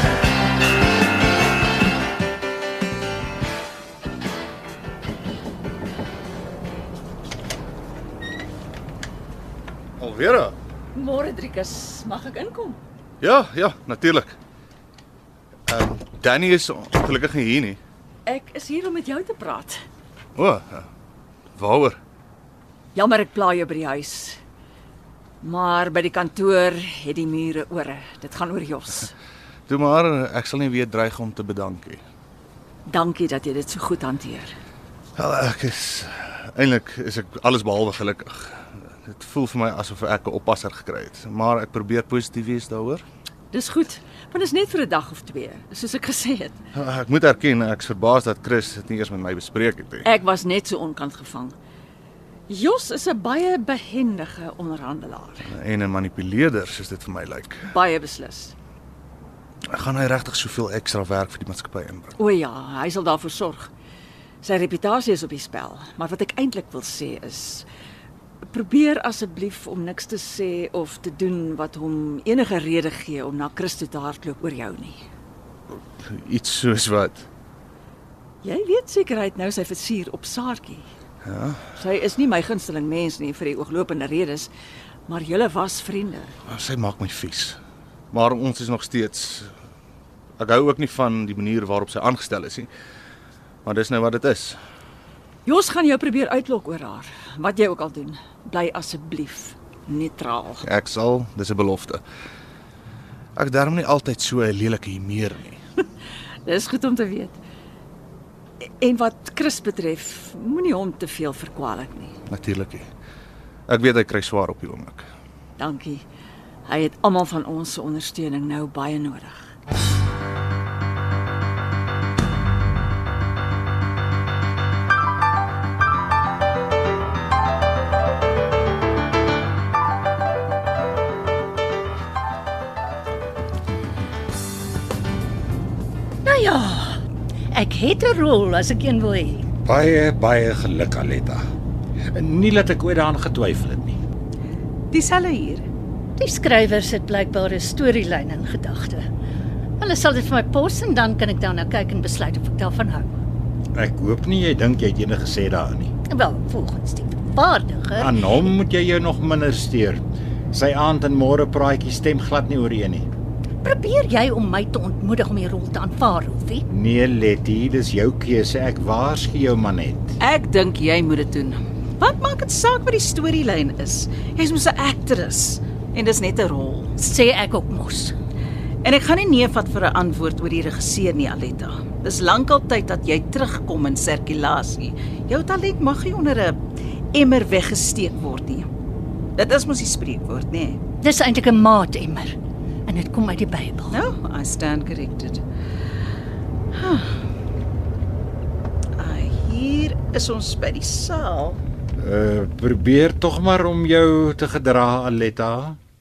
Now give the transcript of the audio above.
Alwera. Môre Driekus, mag ek inkom? Ja, ja, natuurlik. Ehm um, Danny is ongelukkig nie hier nie. Ek is hier om met jou te praat. O. ja. Waaroor? Jammer ek pla jou by die huis. Maar by die kantoor het die mure ore. Dit gaan oor Jos. Toe maar eh, ek sal nie weer dreig om te bedank nie. Dankie dat jy dit so goed hanteer. Wel, ek is eintlik is ek alles behalwe gelukkig. Dit voel vir my asof ek 'n oppasser gekry het, maar ek probeer positief wees daaroor. Dis goed, want dit is net vir 'n dag of twee, soos ek gesê het. Ah, Ek moet erken ek's verbaas dat Chris dit nie eers met my bespreek het nie. Ek was net so onkant gevang. Jos is 'n baie behendige onderhandelaar, En 'n manipuleerder soos dit vir my lyk. baie beslis. Gaan hy regtig soveel ekstra werk vir die maatskappy inbring? O ja, hy sal daarvoor sorg. Sy reputasie is op die spel, maar wat ek eintlik wil sê is probeer asseblief om niks te sê of te doen wat hom enige rede gee om na Christo te hardloop oor jou nie. Iets soos wat? Jy weet seker hy het nou sy versier op saartjie. Ja. Sy is nie my gunsteling mens nie vir die ooglopende redes, maar julle was vriende. Maar Sy maak my vies. Maar ons is nog steeds ek hou ook nie van die manier waarop sy aangestel is nie. Maar dis nou wat dit is. Jos gaan jou probeer uitlok oor haar. Wat jy ook al doen, bly asseblief neutraal. Ek sal, dis 'n belofte. Ek darm nie altyd so 'n lelike humeur nie. Dis goed om te weet. En wat Chris betref, moenie hom te veel verkwalik nie. Natuurlik nie. Ek weet hy kry swaar op die oomblik. Dankie. Hy het almal van ons se ondersteuning nou baie nodig. Nou ja. Ek het 'n rol as ek een wil hê. Baie baie geluk, Aletta. Nie dat ek ooit daaraan getwyfel het nie. Dieselfde hier. Die skrywers het blykbaar 'n storielyn in gedagte. Hulle sal dit vir my pos en dan kan ek daarna kyk en besluit of ek daarvan hou. Ek hoop nie jy dink jy het enige sê daarin nie. Wel, volgens die vervaardiger. Aan hom moet jy jou nog minder steur. Sy aand en môre praatjie stem glad nie ooreen nie. Probeer jy om my te ontmoedig om die rol te aanvaar, Rolfie? Nee, Letty, dis jou keuse. Ek waarsku jou maar net. Ek dink jy moet dit doen. Wat maak dit saak wat die storielyn is? Jy's mos 'n aktris en dis net 'n rol. Sê ek ook mos. En ek gaan nie nee vat vir 'n antwoord oor die regisseur nie, Aletta. Dis lankal tyd dat jy terugkom in sirkulasie. Jou talent mag nie onder 'n emmer weggesteek word nie. Dit is mos die spreekwoord, nê? Nee? Dis eintlik 'n maat emmer en dit kom uit die Bybel. Nou, No, I stand corrected. Huh. is ons by die saal. Uh, probeer tog maar om jou te gedra, Aletta.